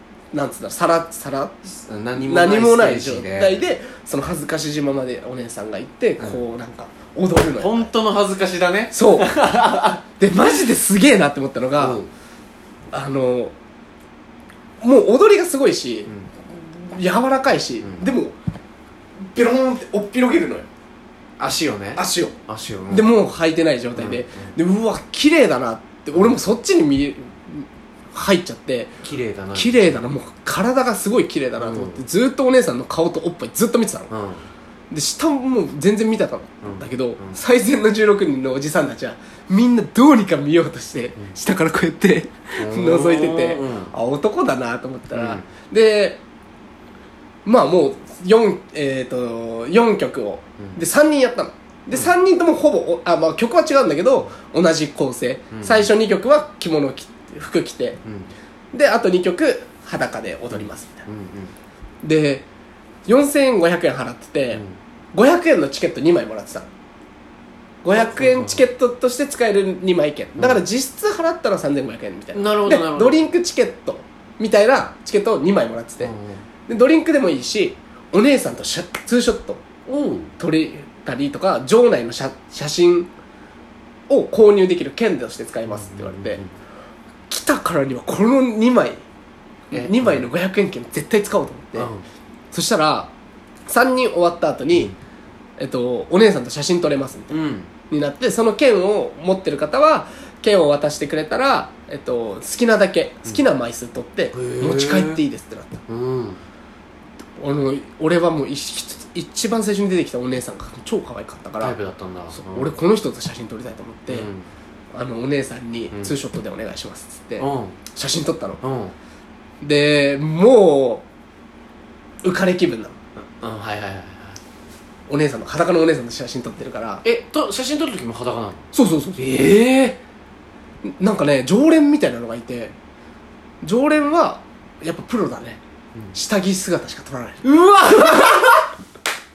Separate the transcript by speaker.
Speaker 1: なんつうんだろうさらさら
Speaker 2: も何
Speaker 1: 何もない
Speaker 2: ステ
Speaker 1: 状
Speaker 2: ージで
Speaker 1: 態でその恥ずかし島までお姉さんが行って、
Speaker 2: うん
Speaker 1: こうなんか踊るのよ
Speaker 2: 本当の恥ずかしだね
Speaker 1: そうでマジですげえなって思ったのが、
Speaker 2: うん
Speaker 1: あのもう踊りがすごいし、柔らかいし、
Speaker 2: うん
Speaker 1: でもピローンっておっぴろげるのよ
Speaker 2: 足をね
Speaker 1: 足を
Speaker 2: 足を
Speaker 1: でもう履いてない状態で、でうわ綺麗だなって俺もそっちに見入っちゃって
Speaker 2: 綺麗だな
Speaker 1: 綺麗だなもう体がすごい綺麗だなと思って、
Speaker 2: うん
Speaker 1: ずーっとお姉さんの顔とおっぱいずっと見てたの
Speaker 2: うん
Speaker 1: で下ももう全然見てたの、
Speaker 2: うん
Speaker 1: だけど、
Speaker 2: うん
Speaker 1: 最前の16人のおじさんたちはみんなどうにか見ようとして、
Speaker 2: ん
Speaker 1: 下からこうやって覗いてて、
Speaker 2: うん
Speaker 1: あ男だなと思ったら、
Speaker 2: うん
Speaker 1: でまあもう 4,、えー、と4曲を、
Speaker 2: うん
Speaker 1: で3人やったので
Speaker 2: うん
Speaker 1: 3人ともほぼおあ、まあ、曲は違うんだけど同じ構成、
Speaker 2: うん
Speaker 1: 最初2曲は着物着服着て
Speaker 2: うん
Speaker 1: であと2曲裸で踊りますみたいな
Speaker 2: うん
Speaker 1: で4500円払ってて、
Speaker 2: うん
Speaker 1: 500円のチケット2枚もらってたの500円チケットとして使える2枚券
Speaker 2: うん
Speaker 1: だから実質払ったら3500円みたいな
Speaker 2: なるほど
Speaker 1: で
Speaker 2: なるほど
Speaker 1: ドリンクチケットみたいなチケットを2枚もらってて、でドリンクでもいいしお姉さんとシャツーショット
Speaker 2: うんうん
Speaker 1: 撮れたりとか場内の写写真を購入できる券として使いますって言われて、来たからにはこの2枚
Speaker 2: え
Speaker 1: 2枚の500円券絶対使おうと思って、
Speaker 2: うん
Speaker 1: そしたら3人終わった後に、
Speaker 2: うん
Speaker 1: えっと、お姉さんと写真撮れますみたい
Speaker 2: うん
Speaker 1: になってその券を持ってる方は券を渡してくれたら、えっと、好きなだけ好きな枚数取って
Speaker 2: ー
Speaker 1: 持ち帰っていいですってなった
Speaker 2: うん
Speaker 1: あの俺はもう一一番最初に出てきたお姉さんが超可愛かったから
Speaker 2: タイプだったんだ
Speaker 1: そう
Speaker 2: うん
Speaker 1: 俺この人と写真撮りたいと思って、
Speaker 2: うん
Speaker 1: あのお姉さんに
Speaker 2: うん
Speaker 1: ツーショットでお願いしますっつって、
Speaker 2: うん
Speaker 1: 写真撮ったの
Speaker 2: うん
Speaker 1: でもう浮かれ気分なの
Speaker 2: うんはいはいはいはい
Speaker 1: お姉さんの裸のお姉さんと写真撮ってるから
Speaker 2: えと写真撮る時も裸なの
Speaker 1: そうそうそうそう
Speaker 2: ええ
Speaker 1: なんかね常連みたいなのがいて常連はやっぱプロだね、
Speaker 2: うん
Speaker 1: 下着姿しか撮らないう
Speaker 2: わ